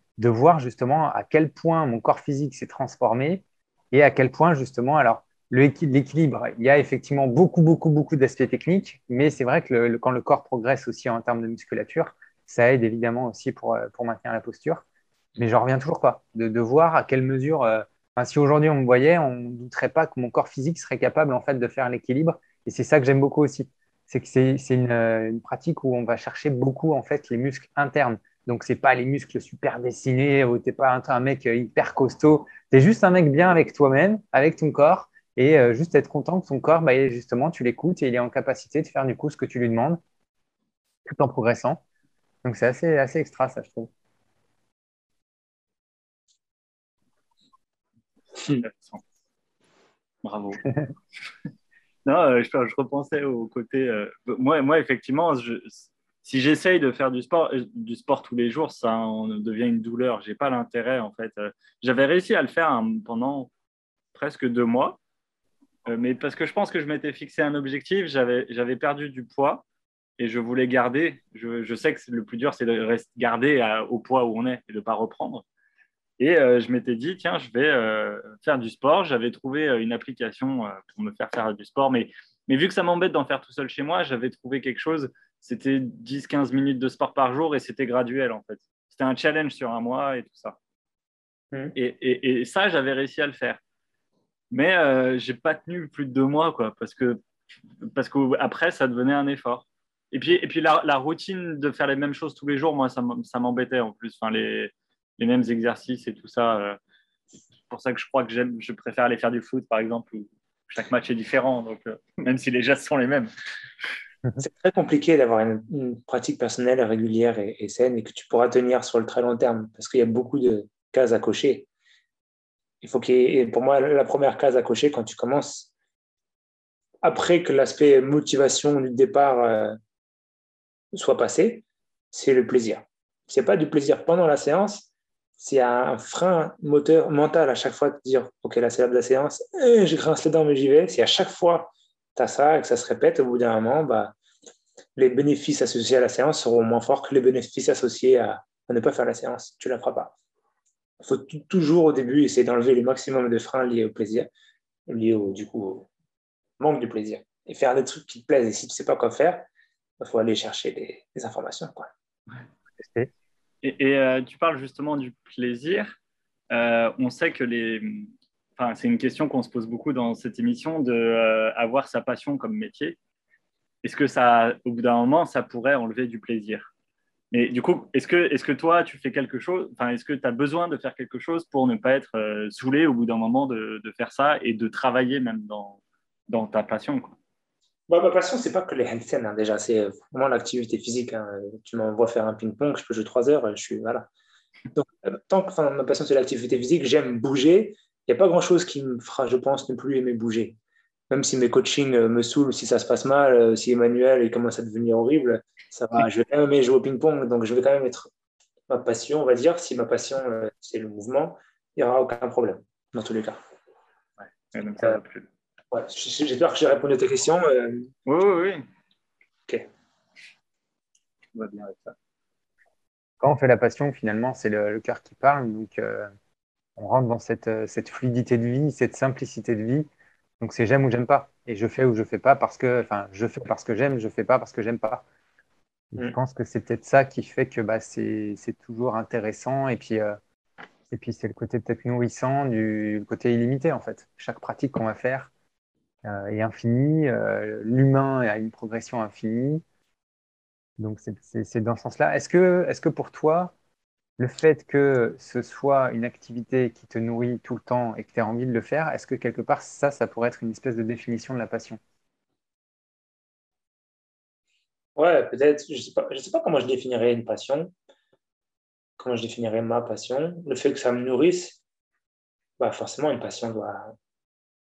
de voir justement à quel point mon corps physique s'est transformé et à quel point justement, alors l'équilibre, il y a effectivement beaucoup, beaucoup, beaucoup d'aspects techniques, mais c'est vrai que quand le corps progresse aussi en termes de musculature, ça aide évidemment aussi pour, euh, pour maintenir la posture. Mais je reviens toujours pas de, voir à quelle mesure, euh, si aujourd'hui on me voyait, on ne douterait pas que mon corps physique serait capable en fait de faire l'équilibre. Et c'est ça que j'aime beaucoup aussi. C'est que c'est une, euh, une, pratique où on va chercher beaucoup en fait les muscles internes. Donc c'est pas les muscles super dessinés où t'es pas un, un mec hyper costaud. Tu es juste un mec bien avec toi-même, avec ton corps et euh, juste être content que ton corps, bah, justement, tu l'écoutes et il est en capacité de faire du coup ce que tu lui demandes tout en progressant. Donc c'est assez, assez extra, ça, je trouve. Bravo. non, euh, je, repensais au côté. Euh, moi, moi, effectivement, si j'essaye de faire du sport, du sport tous les jours, ça devient une douleur. J'ai pas l'intérêt, en fait. J'avais réussi à le faire hein, pendant presque deux mois. Euh, mais parce que je pense que je m'étais fixé un objectif, j'avais perdu du poids et je voulais garder. Je, sais que le plus dur, c'est de rester, garder au poids où on est et de ne pas reprendre. Et euh, je m'étais dit, tiens, je vais euh, faire du sport. J'avais trouvé une application pour me faire faire du sport, mais Mais vu que ça m'embête d'en faire tout seul chez moi, j'avais trouvé quelque chose, c'était 10-15 minutes de sport par jour et c'était graduel en fait. C'était un challenge sur un mois et tout ça. Mmh. Et, et, ça, j'avais réussi à le faire. Mais euh, j'ai pas tenu plus de deux mois, quoi, parce que parce qu'après, ça devenait un effort. Et puis, et puis la, routine de faire les mêmes choses tous les jours, moi, ça m'embêtait en plus. Enfin, les, les, mêmes exercices et tout ça. Euh, c'est pour ça que je crois que je préfère aller faire du foot, par exemple, où chaque match est différent, donc, euh, même si les gestes sont les mêmes. C'est très compliqué d'avoir une, pratique personnelle régulière et, saine et que tu pourras tenir sur le très long terme parce qu'il y a beaucoup de cases à cocher. Il faut qu'il pour moi, la première case à cocher quand tu commences, après que l'aspect motivation du départ euh, soit passé, c'est le plaisir. Ce n'est pas du plaisir pendant la séance, c'est un frein moteur mental à chaque fois de dire Ok, là c'est de la séance, eh, je grince les dents, mais j'y vais. Si à chaque fois tu as ça et que ça se répète, au bout d'un moment, bah, les bénéfices associés à la séance seront moins forts que les bénéfices associés à, ne pas faire la séance. Tu ne la feras pas. Il faut toujours au début essayer d'enlever le maximum de freins liés au plaisir, liés au, du coup, au manque de plaisir, et faire des trucs qui te plaisent. Et si tu ne sais pas quoi faire, il faut aller chercher des, informations. Quoi. Et, euh, tu parles justement du plaisir. Euh, on sait que les. Enfin, c'est une question qu'on se pose beaucoup dans cette émission de euh, avoir sa passion comme métier. Est-ce que ça, au bout d'un moment, ça pourrait enlever du plaisir? Mais du coup, est-ce que, est que toi, tu fais quelque chose Enfin, est-ce que tu as besoin de faire quelque chose pour ne pas être saoulé au bout d'un moment de, faire ça et de travailler même dans, dans ta passion ma passion, c'est pas que les handstands, hein, déjà, c'est vraiment l'activité physique. Hein. Tu m'envoies faire un ping-pong, je peux jouer trois heures, je suis. Voilà. Donc, euh, ma passion, c'est l'activité physique, j'aime bouger. Il n'y a pas grand-chose qui me fera, je pense, ne plus aimer bouger. Même si mes coachings euh, me saoulent, si ça se passe mal, euh, si Emmanuel il commence à devenir horrible, ça va. Je vais quand même aimer jouer au ping-pong, donc je vais quand même être ma passion, on va dire. Si ma passion, c'est le mouvement, il n'y aura aucun problème, dans tous les cas. Ouais, donc ça va plus. Ouais, J'espère que j'ai répondu à ta question. Euh. Oui, oui, oui. Ok. On va bien avec ça. Quand on fait la passion, finalement, c'est le, cœur qui parle. Donc, euh, on rentre dans cette, euh, cette, fluidité de vie, cette simplicité de vie. Donc, c'est j'aime ou j'aime pas. Et je fais ou je fais pas parce que, enfin, je fais parce que j'aime, je fais pas parce que j'aime pas. Je mm. pense que c'est peut-être ça qui fait que bah, c'est toujours intéressant. Et puis, et puis c'est le côté peut-être nourrissant du côté illimité, en fait. Chaque pratique qu'on va faire, euh, est infini, euh, l'humain a une progression infinie. Donc c'est dans ce sens-là. Est-ce que, est que pour toi, le fait que ce soit une activité qui te nourrit tout le temps et que tu as envie de le faire, est-ce que quelque part ça, ça pourrait être une espèce de définition de la passion? Ouais, peut-être. Je ne sais, pas, sais pas comment je définirais une passion, comment je définirais ma passion? Le fait que ça me nourrisse, bah forcément, une passion doit,